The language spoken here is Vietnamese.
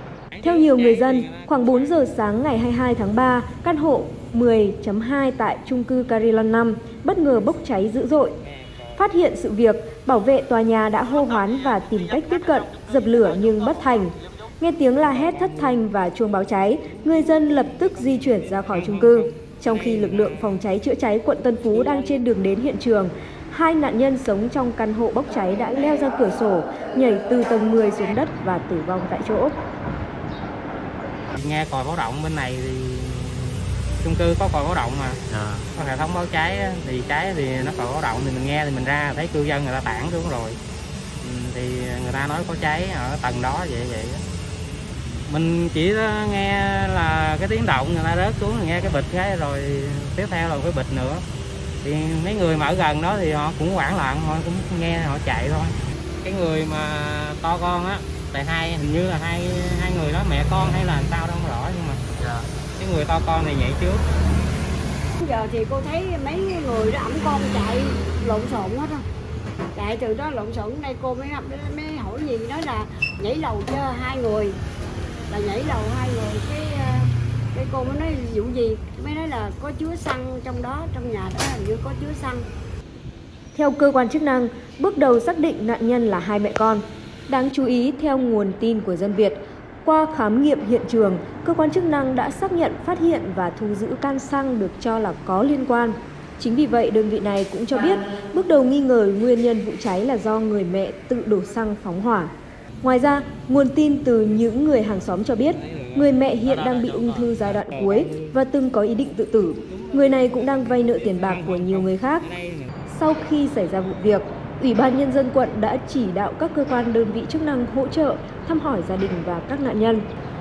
Theo nhiều người dân, khoảng 4 giờ sáng ngày 22 tháng 3, căn hộ 10.2 tại trung cư Carilon 5 bất ngờ bốc cháy dữ dội. Phát hiện sự việc, bảo vệ tòa nhà đã hô hoán và tìm cách tiếp cận, dập lửa nhưng bất thành. Nghe tiếng la hét thất thanh và chuông báo cháy, người dân lập tức di chuyển ra khỏi chung cư. Trong khi lực lượng phòng cháy chữa cháy quận Tân Phú đang trên đường đến hiện trường, hai nạn nhân sống trong căn hộ bốc cháy đã leo ra cửa sổ, nhảy từ tầng 10 xuống đất và tử vong tại chỗ. Nghe còi báo động bên này thì chung cư có còi báo động mà à. có hệ thống báo cháy thì cháy thì nó còi báo động thì mình nghe thì mình ra thấy cư dân người ta tản xuống rồi thì người ta nói có cháy ở tầng đó vậy vậy mình chỉ nghe là cái tiếng động người ta rớt xuống nghe cái bịch cái rồi tiếp theo là cái bịch nữa. Thì mấy người mà ở gần đó thì họ cũng hoảng loạn họ cũng nghe họ chạy thôi. Cái người mà to con á tại hai hình như là hai hai người đó mẹ con hay là làm sao đâu không rõ nhưng mà dạ. cái người to con này nhảy trước. Giờ thì cô thấy mấy người đó ẩm con chạy lộn xộn hết á. Chạy từ đó lộn xộn đây cô mới mới hỏi gì nói là nhảy lầu cho hai người là nhảy lầu hai người cái ờ, cái cô mới nói vụ gì mới nói là có chứa xăng trong đó trong nhà đó hình như có chứa xăng theo cơ quan chức năng bước đầu xác định nạn nhân là hai mẹ con đáng chú ý theo nguồn tin của dân Việt qua khám nghiệm hiện trường, cơ quan chức năng đã xác nhận phát hiện và thu giữ can xăng được cho là có liên quan. Chính vì vậy, đơn vị này cũng cho biết bước đầu nghi ngờ nguyên nhân vụ cháy là do người mẹ tự đổ xăng phóng hỏa. Ngoài ra, nguồn tin từ những người hàng xóm cho biết, người mẹ hiện đang bị ung thư giai đoạn cuối và từng có ý định tự tử. Người này cũng đang vay nợ tiền bạc của nhiều người khác. Sau khi xảy ra vụ việc, Ủy ban Nhân dân quận đã chỉ đạo các cơ quan đơn vị chức năng hỗ trợ, thăm hỏi gia đình và các nạn nhân.